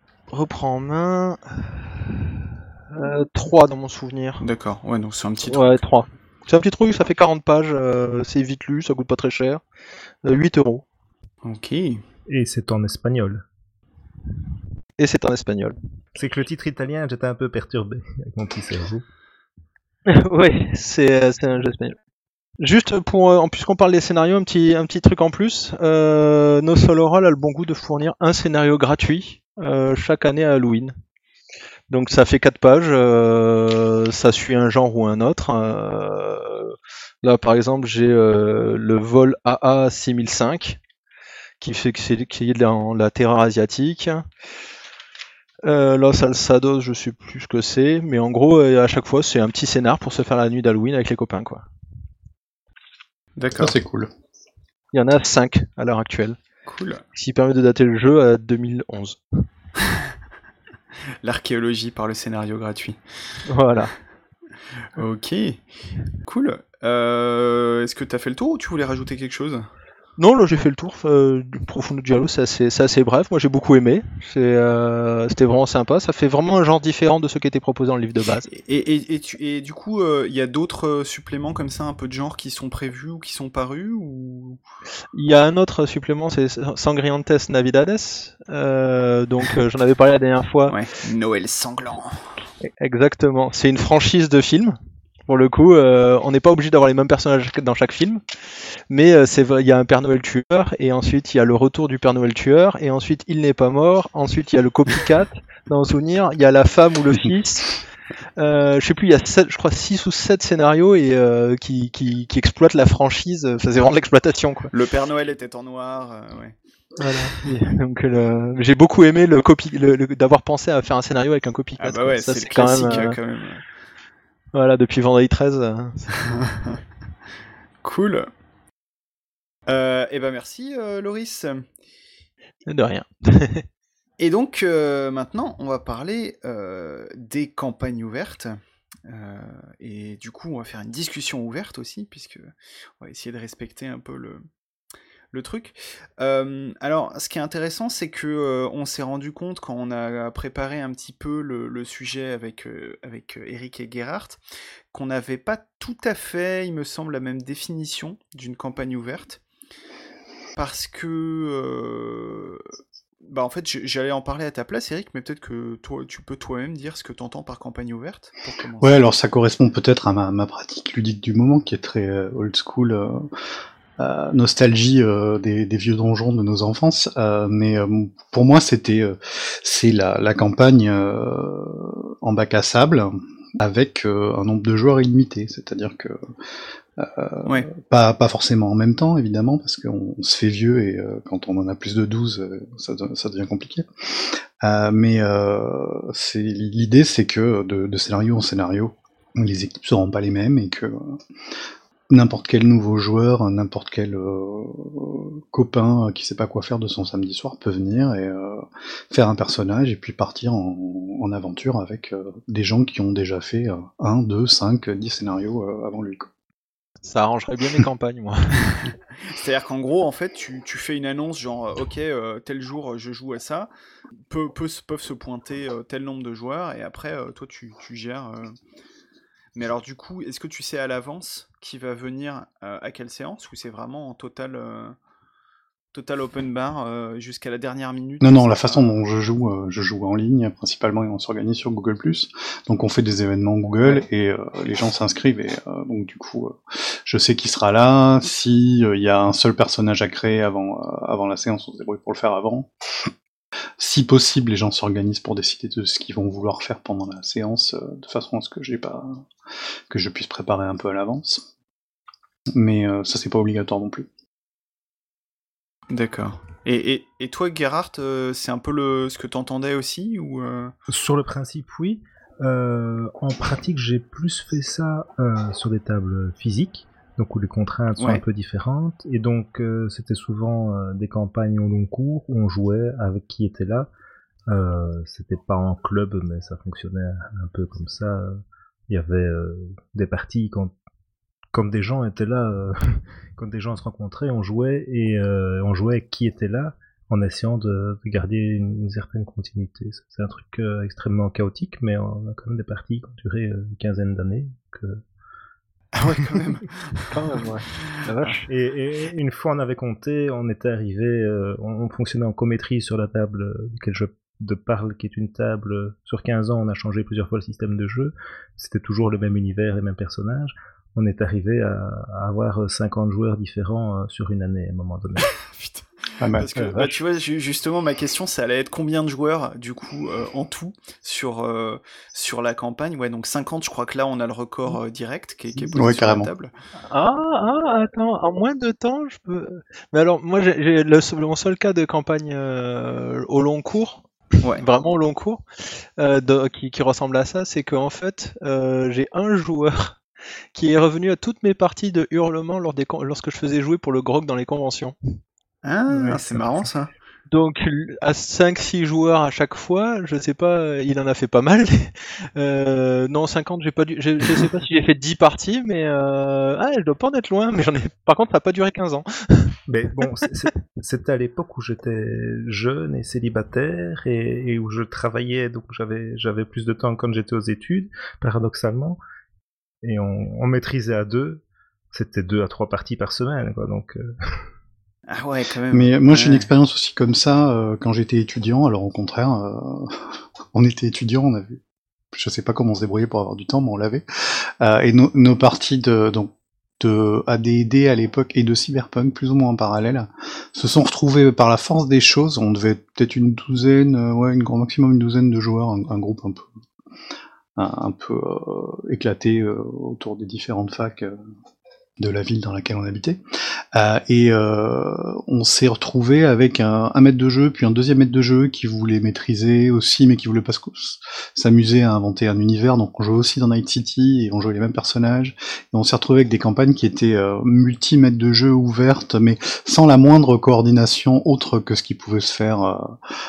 reprends en main. Euh, 3 dans mon souvenir. D'accord, ouais, donc c'est un petit truc. Ouais, 3. C'est un petit truc, ça fait 40 pages, euh, c'est vite lu, ça coûte pas très cher. Euh, 8 euros. Ok. Et c'est en espagnol. Et c'est en espagnol. C'est que le titre italien, j'étais un peu perturbé avec mon petit cerveau. oui, c'est euh, c'est un jeu espagnol. Juste pour, euh, en puisqu'on parle des scénarios, un petit, un petit truc en plus. Euh, No Solo Roll a le bon goût de fournir un scénario gratuit euh, chaque année à Halloween. Donc ça fait 4 pages, euh, ça suit un genre ou un autre. euh, là par exemple j'ai euh, le vol AA 6005 qui fait que c'est qui est de la, la terreur asiatique. Euh, Los Alsados, je sais plus ce que c'est, mais en gros, euh, à chaque fois, c'est un petit scénar pour se faire la nuit d'Halloween avec les copains, quoi. D'accord. Ça c'est cool. Il y en a 5 à l'heure actuelle, Cool. ce qui permet de dater le jeu à 2011. L'archéologie par le scénario gratuit. Voilà. Ok. Cool. Euh, Est-ce que t'as fait le tour ou tu voulais rajouter quelque chose? Non, là j'ai fait le tour. Euh, du Profondo Giallo, c'est assez, bref. Moi j'ai beaucoup aimé. Euh, C'était vraiment sympa. Ça fait vraiment un genre différent de ce qui était proposé dans le livre de base. et, et, et, tu- et du coup, euh, il y a d'autres euh, suppléments comme ça, un peu de genre, qui sont prévus ou qui sont parus ou... Il y a un autre supplément, c'est Sangriantes Navidades. Donc j'en avais parlé la dernière fois. Ouais. Noël sanglant. Exactement. C'est une franchise de films. Pour le coup, euh, on n'est pas obligé d'avoir les mêmes personnages dans chaque film, mais euh, c'est vrai, il y a un Père Noël tueur, et ensuite il y a le retour du Père Noël tueur, et ensuite il n'est pas mort, ensuite il y a le copycat, dans le souvenir, il y a la femme ou le fils. Euh, je sais plus, il y a sept, je crois 6 ou 7 scénarios et euh, qui, qui, qui exploitent la franchise. Enfin, c'est vraiment de l'exploitation, quoi. Le Père Noël était en noir. euh, ouais. Voilà. Donc le- j'ai beaucoup aimé le copy, le- le- d'avoir pensé à faire un scénario avec un copycat. Ah bah ouais, Ça, c'est quand même, euh, euh, quand même. Voilà, depuis Vendredi 13. euh, Cool. Euh, et ben merci euh, Loris. de rien. Et donc euh, maintenant, on va parler des campagnes ouvertes. Et du coup, on va faire une discussion ouverte aussi, puisque on va essayer de respecter un peu le, le truc. Euh, alors, ce qui est intéressant, c'est que euh, on s'est rendu compte quand on a préparé un petit peu le, sujet avec, euh, Eric et Gerhardt, qu'on n'avait pas tout à fait, il me semble, la même définition d'une campagne ouverte. Parce que bah en fait, j'allais en parler à ta place, Eric, mais peut-être que toi, tu peux toi-même dire ce que tu entends par campagne ouverte. Pour. Ouais, alors ça correspond peut-être à ma, pratique ludique du moment, qui est très old school, euh, nostalgie euh, des, des vieux donjons de nos enfances. Euh, mais pour moi, c'était c'est la, la campagne en bac à sable avec un nombre de joueurs illimité, c'est-à-dire que Ouais. pas, pas forcément en même temps, évidemment, parce qu'on se fait vieux et quand on en a plus de 12, euh, ça, de- ça devient compliqué. Mais c'est l'idée, c'est que de, de scénario en scénario, les équipes seront pas les mêmes et que n'importe quel nouveau joueur, n'importe quel euh, copain qui sait pas quoi faire de son samedi soir peut venir et euh, faire un personnage et puis partir en, en aventure avec euh, des gens qui ont déjà fait euh, 1, 2, 5, 10 scénarios euh, avant lui. quoi. Ça arrangerait bien mes campagnes, moi. C'est-à-dire qu'en gros, en fait, tu, tu fais une annonce genre, ok, euh, tel jour je joue à ça, peu, peu se- peuvent se pointer euh, tel nombre de joueurs, et après, euh, toi, tu, tu gères. Mais alors, du coup, est-ce que tu sais à l'avance qui va venir euh, à quelle séance, ou c'est vraiment en total, euh, total open bar euh, jusqu'à la dernière minute Non, non, la façon dont je joue, je joue en ligne principalement et on s'organise sur Google+. Donc on fait des événements Google et les gens s'inscrivent et donc du coup je sais qui sera là. Si euh, il y a un seul personnage à créer avant avant la séance, on se débrouille pour le faire avant. Si possible, les gens s'organisent pour décider de ce qu'ils vont vouloir faire pendant la séance, euh, de façon à ce que j'ai pas que je puisse préparer un peu à l'avance. Mais euh, ça c'est pas obligatoire non plus. D'accord. Et, et, et toi, Gerhardt, euh, c'est un peu le, ce que t'entendais aussi ou euh, Sur le principe, oui. Euh, en pratique, j'ai plus fait ça euh, sur des tables physiques, donc où les contraintes sont un peu différentes. Et donc euh, c'était souvent euh, des campagnes au long cours où on jouait avec qui était là. Euh, c'était pas en club, mais ça fonctionnait un peu comme ça. Il y avait des parties quand quand des gens étaient là, quand des gens se rencontraient, on jouait et on jouait avec qui était là en essayant de, garder une, certaine continuité. C'est un truc extrêmement chaotique, mais on a quand même des parties qui ont duré une quinzaine d'années. Ah ouais, quand même. quand même, ouais. La vache. Et, une fois on avait compté, on était arrivé, euh, on, fonctionnait en cométrie sur la table je de parle, qui est une table. Sur 15 ans, on a changé plusieurs fois le système de jeu. C'était toujours le même univers, les mêmes personnages. On est arrivé à, à avoir 50 joueurs différents euh, sur une année à un moment donné. Putain. Parce que, bah, tu vois, justement, ma question, ça allait être combien de joueurs, du coup, euh, en tout, sur, euh, sur la campagne? Ouais, donc 50, je crois que là, on a le record euh, direct qui est, qui est posé sur la table. Ah, ah, attends, en moins de temps, je peux... Mais alors, moi, j'ai le, mon seul cas de campagne au long cours, ouais. vraiment au long cours, de, qui, qui, ressemble à ça, c'est qu'en fait, j'ai un joueur qui est revenu à toutes mes parties de hurlement lors des, lorsque je faisais jouer pour le grog dans les conventions. Ah, c'est marrant ça. Donc à 5-6 joueurs à chaque fois, je sais pas, il en a fait pas mal. Euh, non, 50, j'ai pas dû, je, sais pas si j'ai fait 10 parties, mais euh, ah, je dois pas en être loin, mais j'en ai, par contre, ça a pas duré 15 ans. Mais bon, c'était à l'époque où j'étais jeune et célibataire et, où je travaillais, donc j'avais, j'avais plus de temps quand j'étais aux études, paradoxalement, et on, maîtrisait à deux, c'était deux à trois parties par semaine, quoi, donc. Euh, ah ouais, quand même. Mais moi j'ai une expérience aussi comme ça euh, quand j'étais étudiant. Alors au contraire, euh, on était étudiant, on avait, je sais pas comment on se débrouillait pour avoir du temps, mais on l'avait. Euh, et nos parties de donc de AD&D à l'époque et de Cyberpunk plus ou moins en parallèle se sont retrouvées par la force des choses. On devait peut-être une douzaine, ouais, une grand maximum une douzaine de joueurs, un, groupe un peu un, peu éclaté autour des différentes facs de la ville dans laquelle on habitait. Euh, et euh, on s'est retrouvé avec un, un, maître de jeu, puis un deuxième maître de jeu qui voulait maîtriser aussi, mais qui voulait pas s'amuser à inventer un univers. Donc on jouait aussi dans Night City et on jouait les mêmes personnages. Et on s'est retrouvé avec des campagnes qui étaient euh, multi-maîtres de jeu ouvertes, mais sans la moindre coordination autre que ce qui pouvait se faire euh,